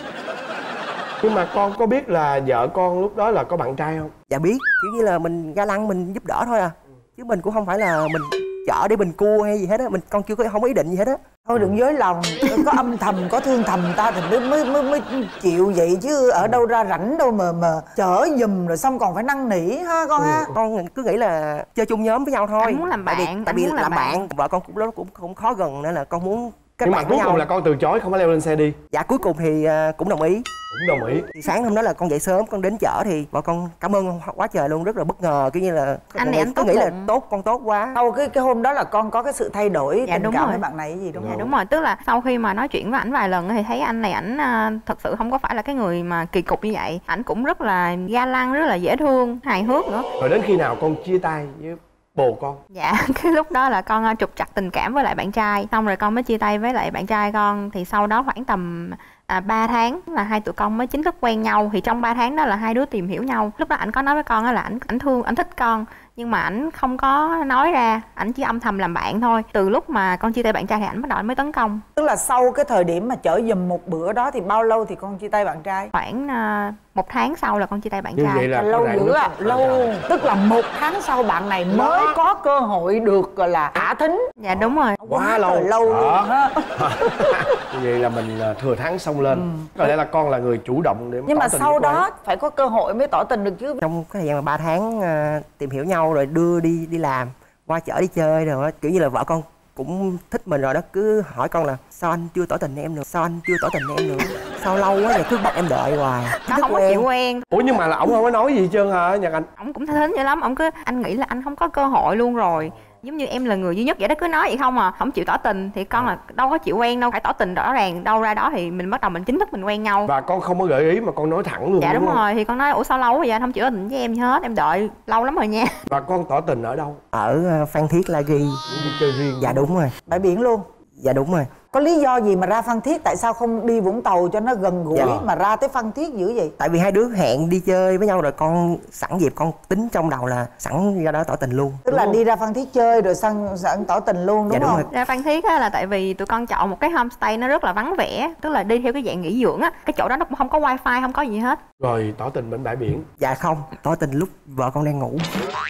Nhưng mà con có biết là vợ con lúc đó là có bạn trai không? dạ biết kiểu như là mình ga lăng mình giúp đỡ thôi à chứ mình cũng không phải là mình chở để mình cua hay gì hết á mình con chưa có không có ý định gì hết á thôi đừng dối lòng có âm thầm có thương thầm ta thì mới mới mới, mới chịu vậy chứ ở đâu ra rảnh đâu mà mà chở giùm rồi xong còn phải năn nỉ ha con ha con cứ nghĩ là chơi chung nhóm với nhau thôi Anh muốn làm tại vì, bạn, tại vì làm, làm bạn. bạn. vợ con cũng đó cũng cũng khó gần nên là con muốn kết Nhưng mà bạn cuối cùng là con từ chối không có leo lên xe đi. dạ cuối cùng thì ờ, cũng đồng ý. Cũng đồng ý. thì sáng hôm đó là con dậy sớm con đến chợ thì vợ con cảm ơn quá trời luôn rất là bất ngờ kiểu như là Anh này anh cứ tốt nghĩ là tốt con tốt quá. Sau cái cái hôm đó là con có cái sự thay đổi Dạ, tình đúng cảm rồi. với bạn này gì đúng Dạ không? đúng rồi. Tức là sau khi mà nói chuyện với ảnh vài lần Thì thấy anh này ảnh à, thật sự không có phải là cái người mà kỳ cục như vậy. Ảnh cũng rất là ga lăng rất là dễ thương Hài hước nữa. Rồi đến khi nào con chia tay với bồ con? Dạ, cái lúc đó là con ờ, trục trặc tình cảm với lại bạn trai. Xong rồi con mới chia tay với lại bạn trai con. Thì sau đó khoảng tầm à, 3 tháng là hai tụi con mới chính thức quen nhau. Thì trong 3 tháng đó là hai đứa tìm hiểu nhau. Lúc đó ảnh có nói với con á là ảnh ảnh thương, ảnh thích con. Nhưng mà ảnh không có nói ra. Ảnh chỉ âm thầm làm bạn thôi. Từ lúc mà con chia tay bạn trai thì ảnh bắt đầu ảnh mới tấn công. Tức là sau cái thời điểm mà chở giùm một bữa đó thì bao lâu thì con chia tay bạn trai? Khoảng à, một tháng sau là con chia tay bạn Như trai. vậy là lâu dữ à? lâu. tức là một tháng sau bạn này mới có cơ hội được gọi là thả thính. Dạ đúng rồi. Quá lâu. lâu luôn Đó. ha. Như vậy là mình à, thừa thắng xông lên. Có lẽ là con là người chủ động để nhưng tỏ mà tình sau đó phải có cơ hội mới tỏ tình được chứ. Trong cái thời gian mà 3 tháng ờ, tìm hiểu nhau rồi đưa đi đi làm qua chợ đi chơi rồi kiểu như là vợ con cũng thích mình rồi đó. Cứ hỏi con là sao anh chưa tỏ tình em nữa? Sao anh chưa tỏ tình em nữa? Sao lâu quá vậy? Cứ bắt em đợi hoài. Nó không có chịu quen. Ủa nhưng mà là ổng không có nói gì hết trơn hả nhật anh? Ổng cũng thính vậy lắm. Ổng cứ anh nghĩ là anh không có cơ hội luôn rồi giống như em là người duy nhất vậy đó cứ nói vậy không à. Không chịu tỏ tình thì con là đâu có chịu quen đâu phải tỏ tình rõ ràng. Đâu ra đó thì mình bắt đầu mình chính thức mình quen nhau. Và con không có gợi ý mà con nói thẳng luôn dạ đúng không? rồi. Thì con nói ủa sao lâu quá vậy? Anh không chịu tỏ tình với em gì hết. Em đợi lâu lắm rồi nha. Và con tỏ tình ở đâu? Ở ờ, phan thiết la ghi. Đi chơi riêng dạ đúng rồi. Bãi biển luôn. Dạ đúng rồi có lý do gì mà ra phan thiết? Tại sao không đi vũng tàu cho nó gần gũi Dạ. mà ra tới phan thiết dữ vậy? Tại vì hai đứa hẹn đi chơi với nhau rồi con sẵn dịp con tính trong đầu là sẵn ra đó tỏ tình luôn. Tức là đi ra phan thiết chơi rồi săn sẵn tỏ tình luôn đúng, Dạ, đúng không? rồi. ra phan thiết á là tại vì tụi con chọn một cái homestay nó rất là vắng vẻ tức là đi theo cái dạng nghỉ dưỡng á. Cái chỗ đó nó cũng không có wifi không có gì hết. Rồi tỏ tình bên bãi biển. Dạ không. Tỏ tình lúc vợ con đang ngủ.